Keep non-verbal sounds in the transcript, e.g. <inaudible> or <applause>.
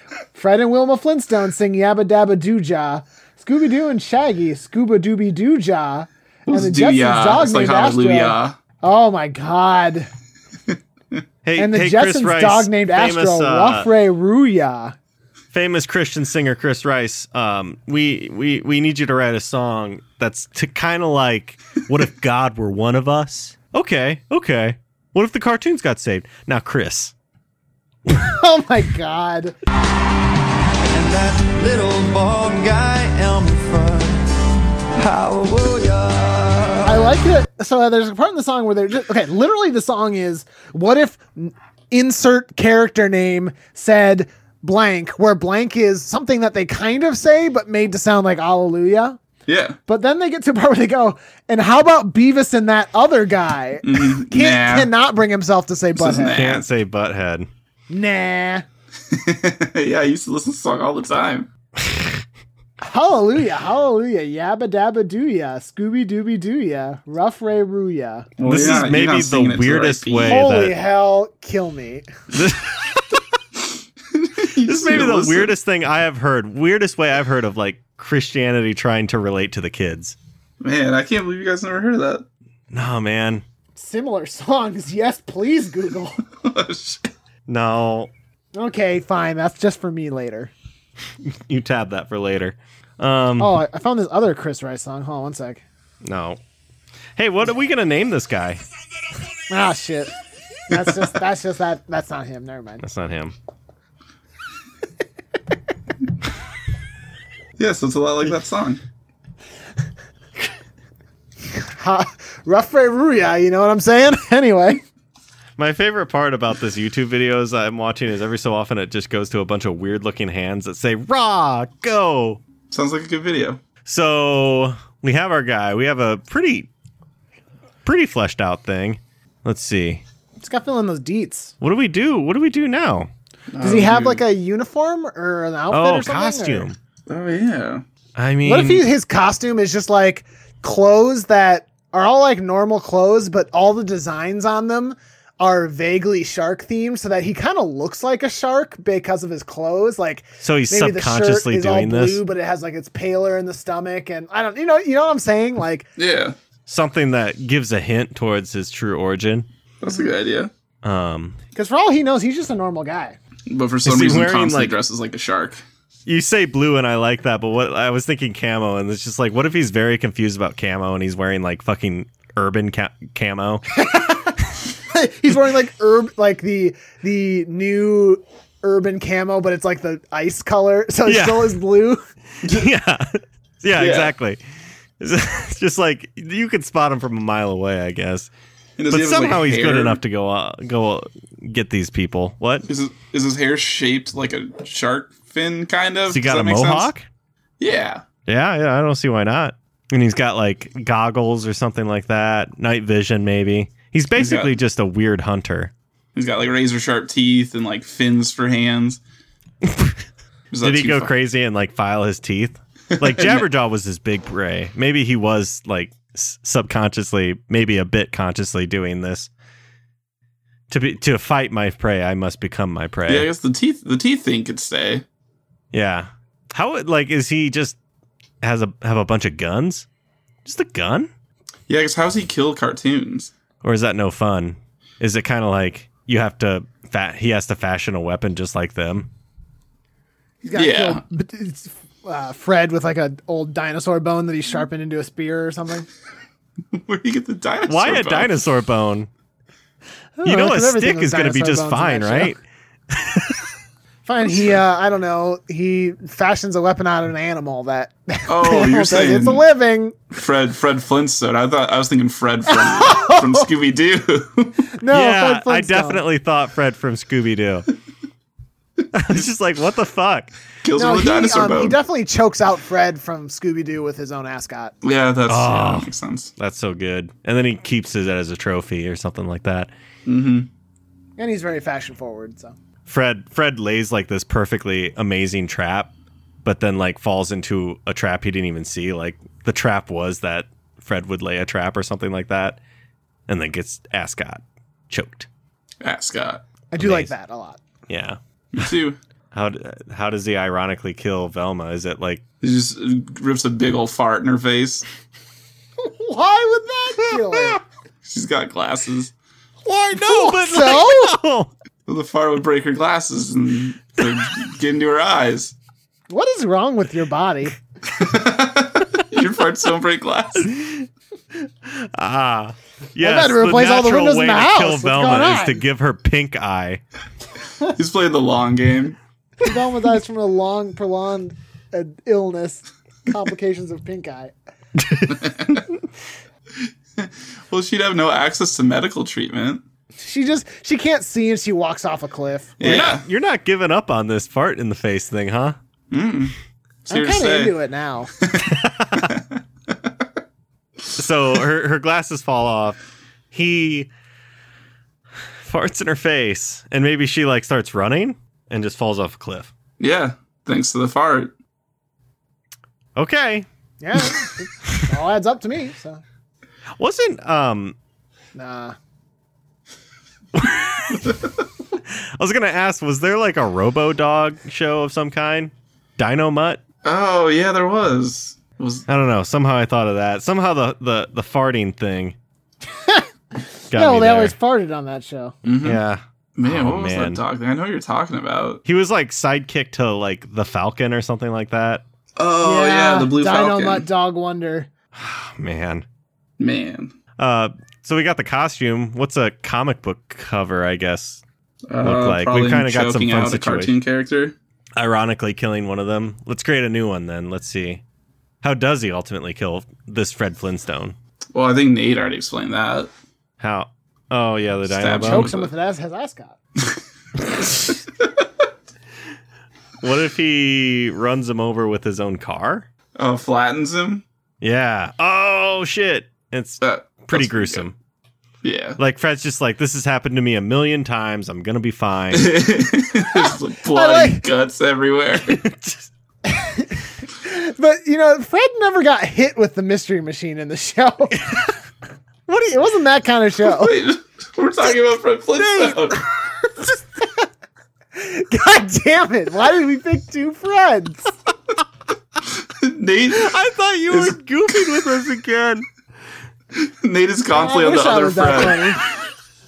Fred and Wilma Flintstone sing Yabba Dabba Doo Jah, Scooby Doo and Shaggy Scuba Dooby Doo Jah, and the Do Jetsons ya? dog It's like named Astro. hallelujah. Oh my god! Hey, And the hey, Chris Jetsons Rice, dog named famous, Astro, uh, Wafre Ruya. famous Christian singer Chris Rice, um, we we we need you to write a song that's to kind of like, what if God were one of us? Okay, okay. What if the cartoons got saved? Now, Chris, <laughs> Oh my god! And that little bald guy, Elmer Fudd, how would like it. So uh, there's a part in the song where they're just okay. Literally, the song is what if n- insert character name said blank, where blank is something that they kind of say but made to sound like Alleluia. Yeah. But then they get to a part where they go, and how about Beavis and that other guy? <laughs> Mhm. Can't, Nah. Cannot bring himself to say This is butthead. Can't say butthead. Nah. <laughs> yeah, I used to listen to the song all the time. Hallelujah, hallelujah, yabba dabba doo ya, Scooby Dooby doo ya, Rough Ray Roo ya. Well, This is you're not- you're maybe not the singing it to weirdest right way- beat. Holy that- hell, kill me. <laughs> You This is just need maybe to the listen. weirdest thing I have heard. Weirdest way I've heard of like Christianity trying to relate to the kids. Man, I can't believe you guys never heard of that. <laughs> No, man. Similar <laughs> songs, yes, please Google. Oh, shit. No. Okay, fine, that's just for me later. You tab that for later. Um Oh, I, I found this other Chris Rice song. Hold on one sec. no. Hey, what are we gonna name this guy? Ah, shit. That's just, that's just that, that's not him, never mind. That's not him. yeah, so it's a lot like that song. Ha, rough Ray Roo ya, you know what I'm saying? <laughs> Anyway. My favorite part about this YouTube videos I'm watching is every so often it just goes to a bunch of weird looking hands that say "Raw go." Sounds like a good video. So we have our guy. We have a pretty, pretty fleshed out thing. Let's see. It's got filling those deets. What do we do? What do we do now? Does he have like a uniform or an outfit Oh, or something? or- costume. Oh yeah. I mean, What if he, his costume is just like clothes that are all like normal clothes, but all the designs on them are vaguely shark themed, so that he kind of looks like a shark because of his clothes. Like so he's maybe the shirt subconsciously is all doing blue, this? but it has like it's paler in the stomach, and I don't, you know, you know what I'm saying? Like Yeah, Something that gives a hint towards his true origin. that's a good idea. Um, because for all he knows, he's just a normal guy. <laughs> But for some he reason, wearing, constantly like- dresses like a shark. you say blue, and I like that, but what I was thinking camo, and it's just like, what if he's very confused about camo and he's wearing like fucking urban ca- <laughs> camo? <laughs> he's wearing like herb, like the the new urban camo, but it's like the ice color, so it Yeah. still is blue. yeah. yeah, exactly. <laughs> It's just like you could spot him from a mile away, I guess. And does But he have his, like, somehow he's good hair- enough to go uh, go uh, get these people. What? Is his, is his hair shaped like a shark fin, kind of? Has he Does got that a make sense? mohawk? Yeah. Yeah, yeah. I don't see why not. And he's got like goggles or something like that. Night vision, maybe. He's basically just a weird hunter. He's got like razor sharp teeth and like fins <laughs> for hands. Is that Did he too go far? crazy and like file his teeth? <laughs> Like Jabberjaw was his big prey. Maybe he was like s- subconsciously, maybe a bit consciously doing this. To be to fight my prey, I must become my prey. Yeah, I guess the teeth the teeth thing could stay. Yeah. How like is he just has a have a bunch of guns? Just a gun? Yeah, I guess how's he kill cartoons? <laughs> Or is that no fun? Is it kind of like you have to fat he has to fashion a weapon just like them? He's got Yeah. killed, but it's, uh, Fred with like an old dinosaur bone Mm. that he sharpened into a spear or something. Where do you get the dinosaur? Why a bone? dinosaur bone? You know, know a 'cause Oh, everything stick was is going to be dinosaur just bones in fine, that right? Fine, he uh, I don't know. He fashions a weapon out of an animal that. <laughs> Oh, you're says saying it's a living? Fred Fred Flintstone. I thought I was <laughs> thinking Fred from from Scooby Doo. No, yeah, Oh, Fred I Flintstone. definitely thought Fred from Scooby <laughs> Doo. <laughs> I was just like, what the fuck? <laughs> Kills him No, with a he, dinosaur um, he bone. definitely chokes out Fred from Scooby Doo with his own ascot. yeah, that's yeah, Oh. that makes sense. That's so good. And then he keeps it as a trophy or something like that. And he's very fashion forward, so. Fred Fred lays like this perfectly amazing trap, but then like falls into a trap he didn't even see. Like the trap was that Fred would lay a trap or something like that, and then gets ascot choked. Ascot. I do like Amazing. that a lot. Yeah. Ah, You too. How d- how does he ironically kill Velma? Is it like He just uh, rips a big old fart in her face. Why would that kill <laughs> her? She's got glasses. <laughs> why no? But so? like, <laughs> no. The fart would break her glasses and they'd get into her eyes. What is wrong with your body? <laughs> Your farts don't break glasses. Ah, yes. better replace all the natural windows in way the to house. Kill What's Velma going is to on? give her pink eye. He's playing the long game. Velma dies from a long, prolonged uh, illness, complications of pink eye. Well, she'd have no access to medical treatment. She just she can't see and she walks off a cliff. yeah. <laughs> You're not giving up on this fart in the face thing, huh? I'm kind of Seriously. into it now. So her her glasses fall off. He farts in her face, and maybe she like starts running and just falls off a cliff. Yeah. Thanks to the fart. Okay, Yeah, it all adds up to me. So wasn't um nah, I was gonna ask, was there like a Robo Dog show of some kind? Dino Mutt? Oh yeah, there was. Was I don't know. Somehow I thought of that. Somehow the the the farting <laughs> thing. got no, me they there. always farted on that show. yeah. mm-hmm. man, Oh, what was man. that dog thing? I know what you're talking about. He was like sidekick to like the Falcon or something like that. Oh yeah, the blue Dino falcon. Mutt Dog Wonder. Oh, Man. man. Uh, so we got the costume. What's a comic book cover? I guess. Look like. We've Uh, probably kinda got some choking fun out a situation. cartoon character. Ironically, killing one of them. Let's create a new one then. Let's see. How does he ultimately kill this Fred Flintstone? Well, I think Nate already explained that. How? Oh yeah, the dino. Stab bone. Chokes Oh, him with an ass his ascot. What if he runs him over with his own car? Oh, flattens him. Yeah. Oh shit. It's That- that's pretty gruesome. good. <laughs> Yeah. <laughs> Like Fred's just like, this has happened to me a million times. I'm gonna be fine. There's blood and like- <laughs> guts everywhere. But you know, Fred never got hit with the mystery machine in <laughs> the show. what? do you- it wasn't that kind of show. Wait, <laughs> we're talking about Fred Flintstone. God damn it! Why did we pick two Freds? <laughs> Nate, <laughs> I thought you were goofing with us again. Nate is I constantly on wish the I other was that Fred. funny. <laughs>